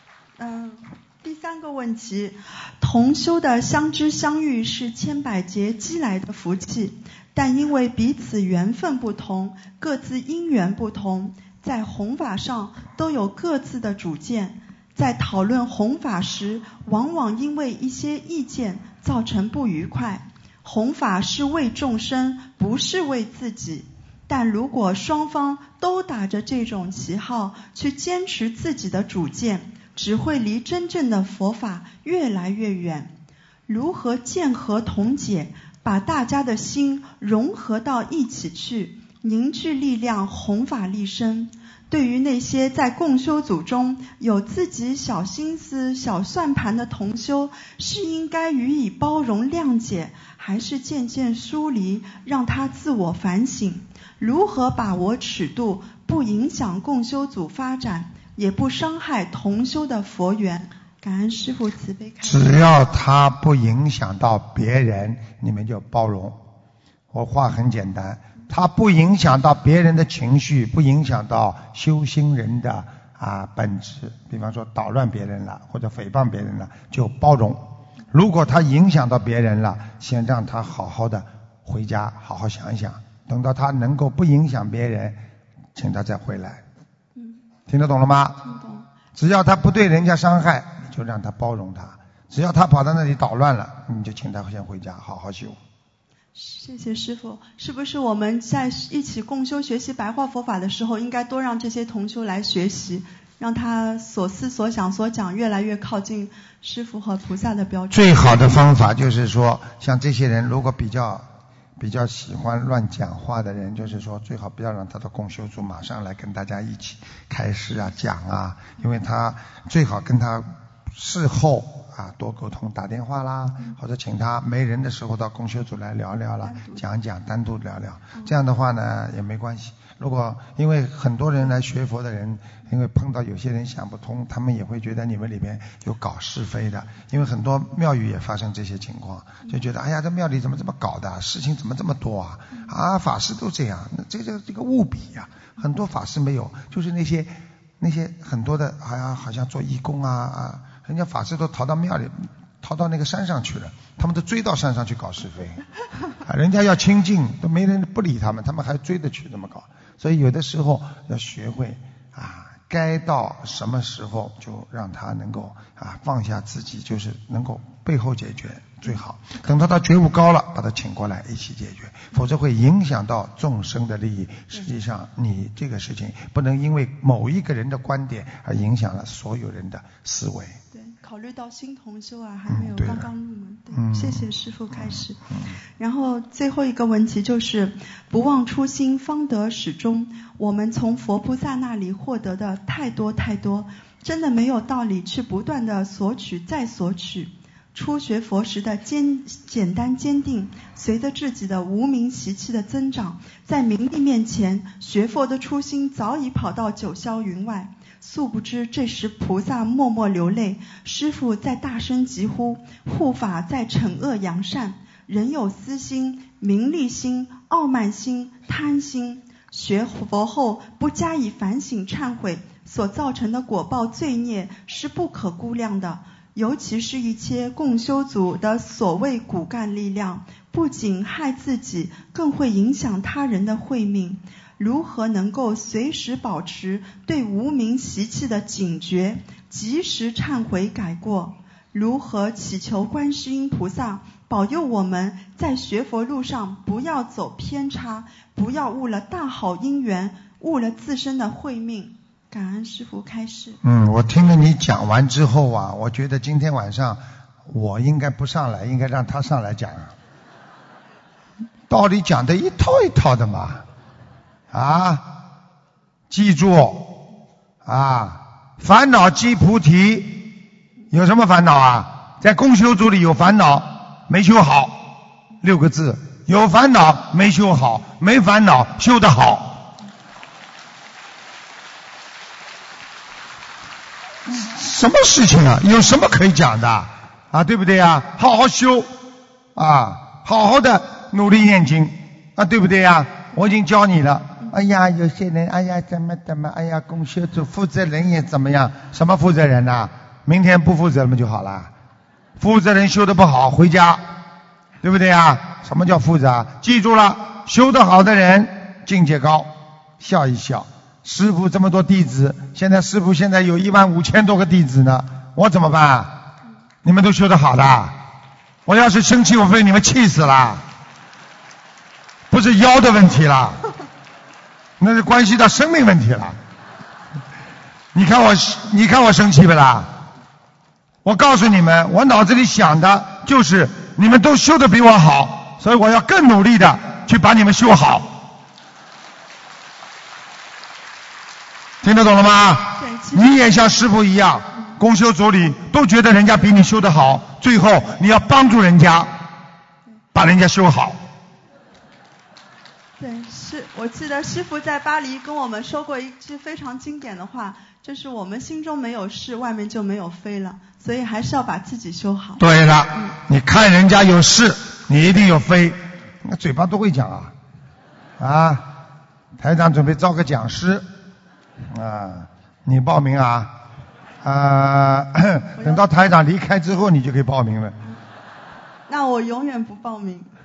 嗯，第三个问题，同修的相知相遇是千百劫积来的福气，但因为彼此缘分不同，各自因缘不同，在弘法上都有各自的主见，在讨论弘法时，往往因为一些意见造成不愉快。弘法是为众生，不是为自己。但如果双方都打着这种旗号去坚持自己的主见，只会离真正的佛法越来越远。如何见合同解，把大家的心融合到一起去，凝聚力量，弘法利生？对于那些在共修组中有自己小心思、小算盘的同修，是应该予以包容谅解，还是渐渐疏离，让他自我反省？如何把握尺度，不影响共修组发展，也不伤害同修的佛缘？感恩师父慈悲开只要他不影响到别人，你们就包容。我话很简单。他不影响到别人的情绪，不影响到修心人的啊本质。比方说捣乱别人了，或者诽谤别人了，就包容。如果他影响到别人了，先让他好好的回家，好好想一想。等到他能够不影响别人，请他再回来。嗯，听得懂了吗？听懂。只要他不对人家伤害，就让他包容他。只要他跑到那里捣乱了，你就请他先回家，好好修。谢谢师傅，是不是我们在一起共修学习白话佛法的时候，应该多让这些同修来学习，让他所思所想所讲越来越靠近师傅和菩萨的标准。最好的方法就是说，像这些人如果比较比较喜欢乱讲话的人，就是说最好不要让他的共修组马上来跟大家一起开示啊讲啊，因为他最好跟他事后。啊，多沟通，打电话啦，或者请他没人的时候到公修组来聊聊啦，讲讲，单独聊聊。这样的话呢也没关系。如果因为很多人来学佛的人，因为碰到有些人想不通，他们也会觉得你们里面有搞是非的。因为很多庙宇也发生这些情况，就觉得哎呀，这庙里怎么这么搞的？事情怎么这么多啊？啊，法师都这样，那这个这个务比呀，很多法师没有，就是那些那些很多的，好像好像做义工啊啊。人家法师都逃到庙里，逃到那个山上去了，他们都追到山上去搞是非，啊，人家要清净，都没人不理他们，他们还追着去这么搞，所以有的时候要学会啊，该到什么时候就让他能够啊放下自己，就是能够背后解决最好，等到他觉悟高了，把他请过来一起解决，否则会影响到众生的利益。实际上，你这个事情不能因为某一个人的观点而影响了所有人的思维。对考虑到新同修啊，还没有刚刚入门，对，谢谢师傅开始。然后最后一个问题就是，不忘初心，方得始终。我们从佛菩萨那里获得的太多太多，真的没有道理去不断的索取再索取。初学佛时的坚简单坚定，随着自己的无名习气的增长，在名利面前，学佛的初心早已跑到九霄云外。素不知，这时菩萨默默流泪，师父在大声疾呼，护法在惩恶扬善。人有私心、名利心、傲慢心、贪心，学佛后不加以反省忏悔，所造成的果报罪孽是不可估量的。尤其是一些共修组的所谓骨干力量，不仅害自己，更会影响他人的慧命。如何能够随时保持对无名习气的警觉，及时忏悔改过？如何祈求观世音菩萨保佑我们在学佛路上不要走偏差，不要误了大好姻缘，误了自身的慧命？感恩师父开示。嗯，我听了你讲完之后啊，我觉得今天晚上我应该不上来，应该让他上来讲，道理讲的一套一套的嘛。啊，记住啊，烦恼即菩提，有什么烦恼啊？在共修组里有烦恼没修好，六个字，有烦恼没修好，没烦恼修得好。什么事情啊？有什么可以讲的啊？对不对呀？好好修啊，好好的努力念经啊，对不对呀？我已经教你了。哎呀，有些人，哎呀，怎么怎么，哎呀，公修组负责人也怎么样？什么负责人呐、明天不负责了就好了。负责人修的不好，回家，对不对啊？什么叫负责？记住了，修的好的人境界高，笑一笑。师傅这么多弟子，现在师傅现在有一万五千多个弟子呢，我怎么办？你们都修得好的，我要是生气，我被你们气死了。不是腰的问题了，那是关系到生命问题了。你看我，你看我生气不啦？我告诉你们，我脑子里想的就是你们都修的比我好，所以我要更努力的去把你们修好。听得懂了吗？你也像师傅一样，公修组里都觉得人家比你修得好，最后你要帮助人家，把人家修好。对，是我记得师傅在巴黎跟我们说过一句非常经典的话，就是我们心中没有事，外面就没有飞了，所以还是要把自己修好。对了，你看人家有事，你一定有飞，那嘴巴都会讲啊啊！台长准备招个讲师啊，你报名啊啊！等到台长离开之后，你就可以报名了。那我永远不报名。